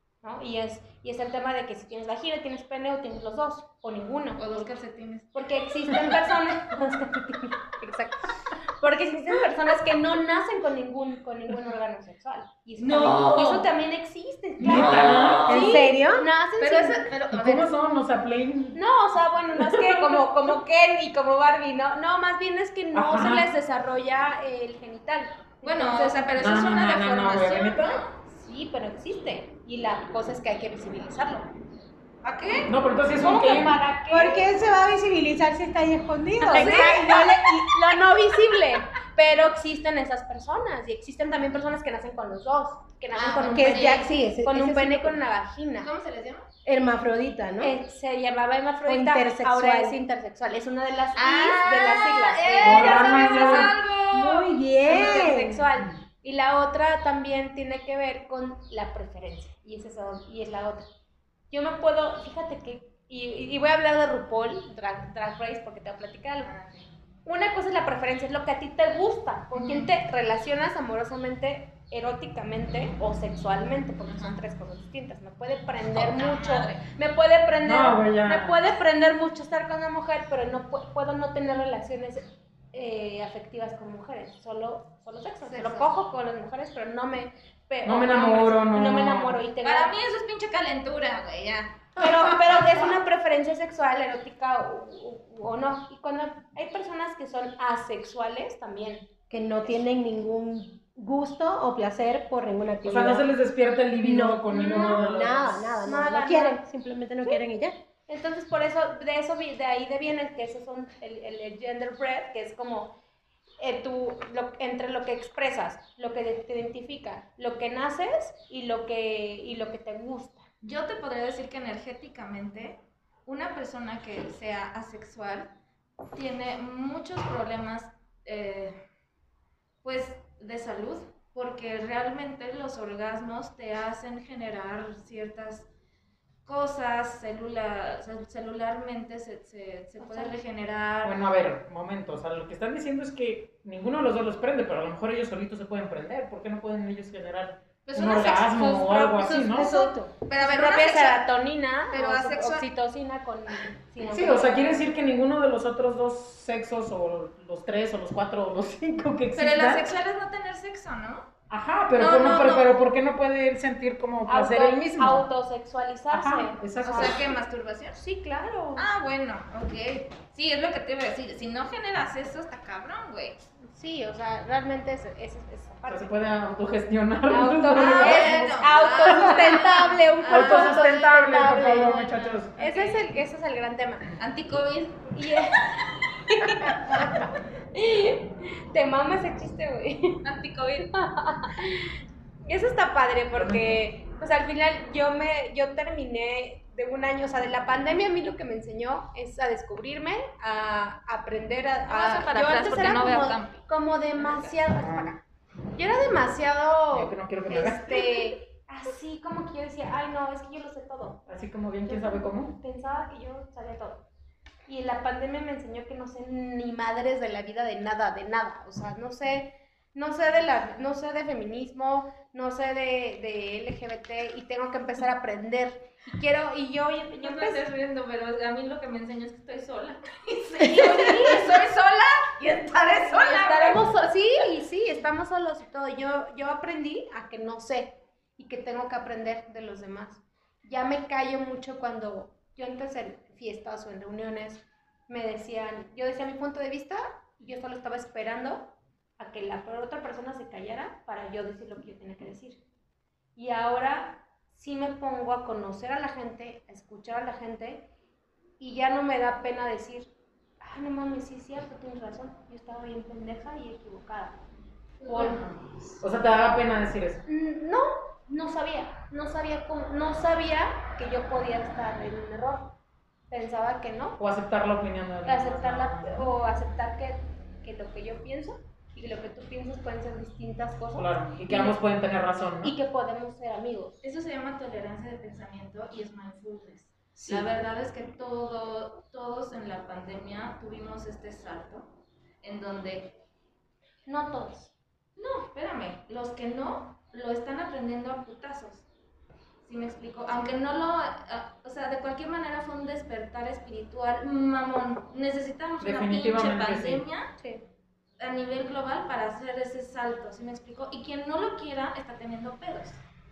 ¿no? Y, es, y es el tema de que si tienes vagina, tienes pene o tienes los dos, o ninguno. O dos calcetines. Porque existen personas. Exacto. Porque existen personas que no nacen con ningún, con ningún órgano sexual. Y eso, ¡No! también, y eso también existe. ¿Neta? Sí, ¿En serio? Nacen Pero sin- esa, pero, ¿Y a cómo ver, son? O sea, plain. No, o sea, bueno, no es que como, como Ken y como Barbie, no, no, más bien es que no Ajá. se les desarrolla el genital. bueno, o Entonces, sea, pero eso No, es no, una no, no, no, güey, deformación, ¿neta? ¿no? sí, pero existe. Y la cosa es que hay que visibilizarlo. ¿A qué? No, pero entonces es un ¿Cómo que game. para qué? ¿Por qué se va a visibilizar si está ahí escondido? Exacto, no le- y lo no visible. Pero existen esas personas. Y existen también personas que nacen con los dos. Que nacen Ah, con un Que es pene, ya sí, ese- con ese un sí. pene con una vagina. ¿Cómo se les llama? Hermafrodita, ¿no? Eh, se llamaba hermafrodita, O intersexual. ahora es intersexual. Es una de las is de las siglas. Ah, ¡Eh, ya Órale. sabemos algo! Muy bien. sexual. Y la otra también tiene que ver con la preferencia. Y es, esa, y es la otra. Yo me puedo, fíjate que, y, y voy a hablar de RuPaul, Drag, Drag Race, porque te voy a platicar algo. Una cosa es la preferencia, es lo que a ti te gusta, con quién te relacionas amorosamente, eróticamente o sexualmente, porque son tres cosas distintas. Me puede prender mucho, me puede prender, No, güey, ya. me puede prender mucho estar con una mujer, pero no pu- puedo no tener relaciones eh, afectivas con mujeres, solo, solo sexo. Lo cojo con las mujeres, pero no me pe- No me o con hombres, enamoro, no. me enamoro y te Para veo- mí eso es pinche calentura, güey, ya. pero, pero es una preferencia sexual, erótica o, o- o no. Y cuando hay personas que son asexuales también. Que no tienen ningún gusto o placer por ninguna O actividad. sea, no se les despierta el libido con ninguno de los Nada, nada, nada. Nada, no quieren, nada. simplemente no quieren y ya. Entonces, por eso, de eso vi- de ahí deviene que esos son el, el, el gender bread, que es como eh, tú, lo- entre lo que expresas, lo que te identifica, lo que naces y lo que, y lo que te gusta. Yo te podría decir que energéticamente, una persona que sea asexual tiene muchos problemas, eh, pues, de salud, porque realmente los orgasmos te hacen generar ciertas cosas, celula- cel- celularmente se, se, se puede regenerar. Bueno, a ver, momento. O sea, lo que están diciendo es que ninguno de los dos los prende, pero a lo mejor ellos solitos se pueden prender. ¿Por qué no pueden ellos generar Pues un una sex- sus orgasmo o algo propios- así, no? Pero a ver, una propia sexual- serotonina, pero o asexual- oxitocina con... sin Sí, o sea, quiere decir que ninguno de los otros dos sexos, o los tres, o los cuatro, o los cinco que Pero existan. el asexual es no tener sexo, ¿no? Ajá, pero, No, ¿cómo- no, pero, no. pero ¿por qué no puede él sentir como placer auto- él mismo? Autosexualizarse. Ajá, exacto. O sea, que masturbación. Sí, claro. Ah, bueno, ok. Sí, es lo que te iba a decir. Si no generas eso, está cabrón, güey. Sí, o sea, realmente es, es, es O sea, esa se parte. puede autogestionar. Auto- Ah, es bueno. autosustentable, un Ah, poco Autosustentable, por favor, sustentable. muchachos. Ese es, el, ese es el gran tema. Anticovid. Y es- Te mamas el chiste, güey. Anticovid. Eso está padre porque, pues al final yo me, yo terminé de un año, o sea, de la pandemia a mí lo que me enseñó es a descubrirme, a aprender a... a- Vamos para yo atrás antes porque era no veo como- campo. como demasiado... hasta para acá. Ah, Yo era demasiado, Yo que no quiero que me hagas. este, así como que yo decía, ay no, es que yo lo sé todo. Así como bien, quién sabe cómo. Pensaba que yo sabía todo. Y la pandemia me enseñó que no sé ni madres de la vida de nada, de nada. O sea, no sé, no sé de la, no sé de feminismo, no sé de, de LGBT y tengo que empezar a aprender. Y quiero, y yo, yo, Yo me empecé- estoy riendo, pero a mí lo que me enseñó es que estoy sola. Sí, soy sola y estaré Y sola. estaremos so- sí, y sí, estamos solos y todo. Yo, yo aprendí a que no sé y que tengo que aprender de los demás. Ya me callo mucho cuando yo antes en fiestas o en reuniones me decían, yo decía mi punto de vista y yo solo estaba esperando a que la otra persona se callara para yo decir lo que yo tenía que decir. Y ahora sí me pongo a conocer a la gente, a escuchar a la gente y ya no me da pena decir, ah, no mames, sí es cierto, tienes razón, yo estaba bien pendeja y equivocada. por- O sea, te daba pena decir eso. Mm, No, no sabía, no sabía cómo- no sabía que yo podía estar en un error. Pensaba que no, O aceptar la opinión de alguien. aceptar la- o aceptar que, que lo que yo pienso y que lo que tú piensas pueden ser distintas cosas Claro, y que ambos pueden tener razón, ¿no? y que podemos ser amigos. Eso se llama tolerancia de pensamiento y es mindfulness. La verdad es que todo, todos en la pandemia tuvimos este salto en donde, No todos. no, espérame, los que no lo están aprendiendo a putazos. ¿Sí me explico? Aunque no lo, a- o sea, de cualquier manera fue un despertar espiritual mamón. Necesitamos una pinche Definitivamente sí. pandemia Sí. a nivel global para hacer ese salto, ¿sí me explico? Y quien no lo quiera está teniendo pedos.